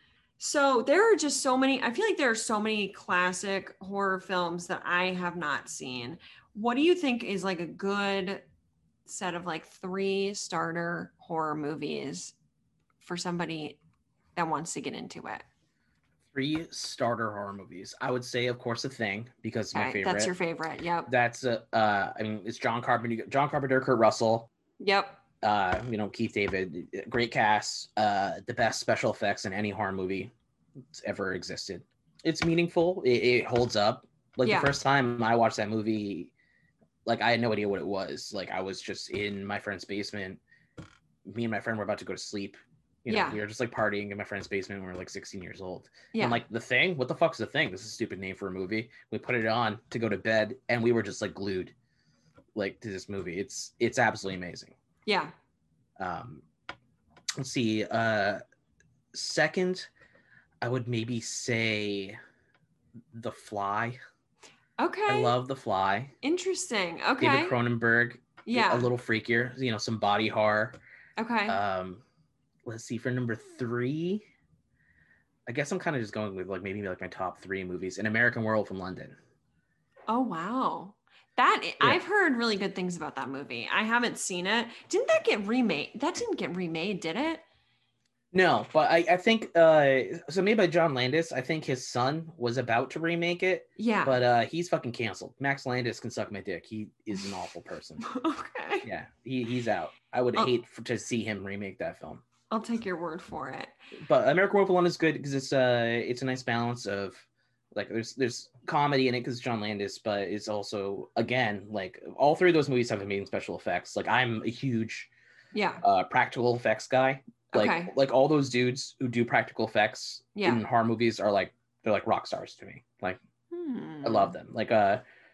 So there are just so many I feel like there are so many classic horror films that I have not seen. What do you think is like a good set of like three starter horror movies for somebody that wants to get into it? Three starter horror movies. I would say, of course, the thing because it's my All right, favorite. that's your favorite. Yep. that's uh, uh I mean it's John Carpenter, you got John Carpenter, Kurt Russell, Yep. uh you know Keith David, great cast, uh the best special effects in any horror movie that's ever existed. It's meaningful. It, it holds up. Like Yeah. the first time I watched that movie, like I had no idea what it was. Like I was just in my friend's basement. Me and my friend were about to go to sleep. You know, Yeah. we were just like partying in my friend's basement when we were like 16 years old. Yeah. And like the thing, what the fuck's the thing? This is a stupid name for a movie. We put it on to go to bed and we were just like glued like to this movie. It's it's absolutely amazing. yeah. Um let's see. Uh second, I would maybe say The Fly. Okay. I love The Fly. Interesting. Okay. David Cronenberg, eh, a Yeah. little freakier, you know, some body horror. Okay. Um, let's see for number three. I guess I'm kind of just going with like maybe like my top three movies. An American Werewolf in London. oh wow. That I've heard really good things about that movie. I haven't seen it. Didn't that get remade? That didn't get remade, did it? No, but I, I think uh so made by John Landis. I think his son was about to remake it, Yeah. but uh he's fucking canceled. Max Landis can suck my dick. He is an awful person. okay. Yeah, he, he's out. I would Oh. hate for, to see him remake that film. I'll take your word for it. but American Werewolf in London is good because it's uh it's a nice balance of like there's there's comedy in it because John Landis, but it's also again like all three of those movies have amazing special effects. Like I'm a huge Yeah. uh, practical effects guy. Like Okay. like all those dudes who do practical effects Yeah. in horror movies are like they're like rock stars to me. Like Hmm. Mm. I love them. Like uh